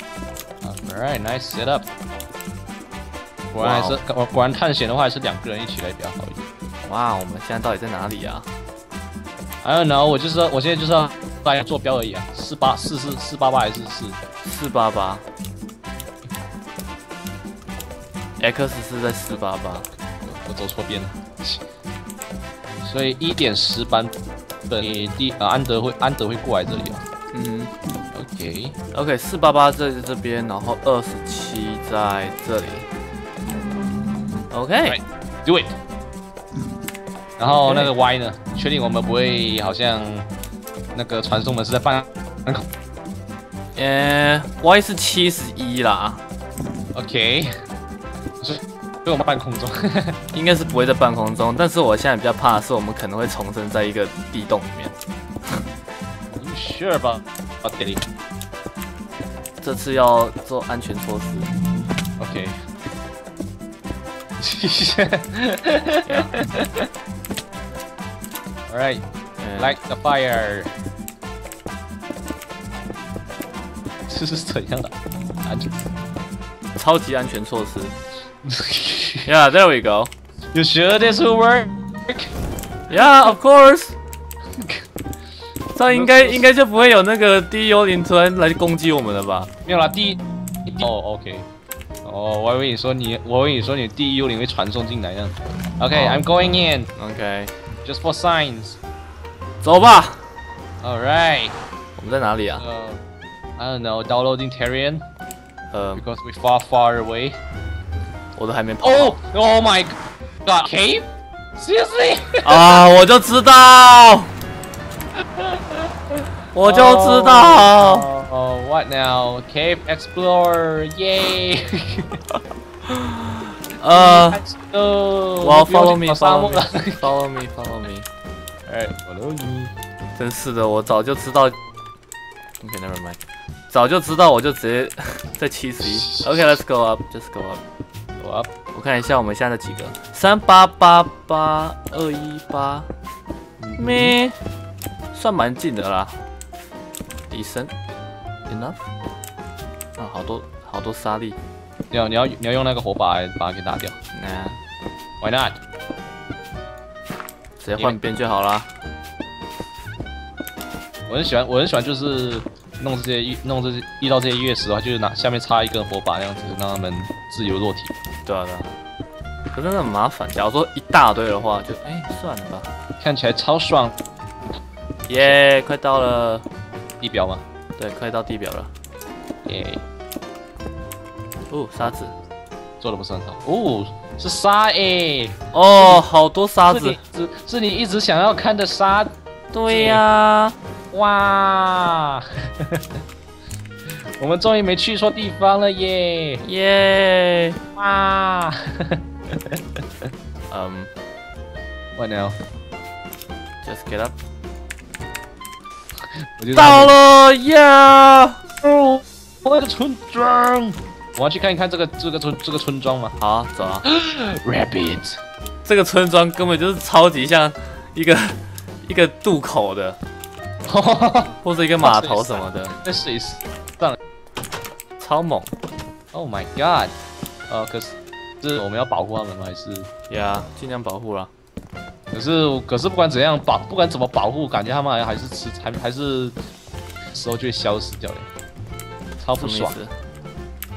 Alright, nice set up. 果然还是果果然探险的话，还是两个人一起来比较好一点。哇，我们现在到底在哪里啊？I don't know，我就是我现在就是要来坐标而已啊，四八四四四八八还是四？四八八。X 是在四八八。我走错边了。所以一点十版本，你第呃安德会安德会过来这里啊。嗯 OK，，OK，四八八在这边，然后二十七在这里。OK，Right. do it。然后那个 Y 呢？确定我们不会好像那个传送门是在半半空呃，Y 是七十一啦，？OK，所以所以我们半空中。应该是不会在半空中，但是我现在比较怕的是我们可能会重生在一个地洞里面。You sure about that? 这次要做安全措施。OK。All right, 嗯 light the fire. 这是怎样的安全超级安全措施。Yeah, there we go.？You sure this will work? Yeah, of course. 这样应该应该就不会有那个第一幽灵突然来攻击我们了吧？没有啦，第一哦，OK，哦，我还以为你说你，我以为你说你第一幽灵会传送进来呢。OK，I'm、哦 going in OK，just for signs. 走吧。All right. 我们在哪里啊？I don't know, downloading Terran. Um, because we're far, far away. 我都还没跑。Oh, oh my god, cave? Seriously? 啊，我就知道，我就知道。Oh, oh, oh what now? Cave explorer, yay! Uh, 呃，Well, follow me, follow me, follow me, follow me. Follow me. 真是的，我早就知道 OK，never、mind。早就知道，我就直接 在七十一。OK，let's、go up，just go up。Go up. 我看一下我们现在几个，三八八八二一八，咩，算蛮近的啦。医生，enough。啊，好多好多沙粒，你要你要你要用那个火把把它给打掉。那 Why not? 直接换边就好啦。我很喜欢，我很喜欢就是弄这些弄这些遇到这些月石的话，就是拿下面插一根火把那样子，让他们自由落体。对啊对啊。可是那很麻烦，假如说一大堆的话，就哎、算了吧。看起来超爽。耶、快到了，地表吗？对，快到地表了。耶、哦，沙子。做的不是很好。哦，是沙诶，哦，好多沙子是你。是是你一直想要看的沙。对呀、哇，我们终于没去错地方了耶！耶。哇，嗯 What now？，just get up。到了呀！哦，我的村庄。我要去看一看这个这个村这个村庄嘛。好，走啊。Rabbit，这个村庄根本就是超级像一个一个渡口的，或者一个码头什么的，这水是超猛。，Oh my God！呃，可是是我们要保护他们吗？还是？呀，尽量保护了。可是可是不管怎样保，不管怎么保护，感觉他们还还是吃还还是时候就会消失掉的，超不爽。什么意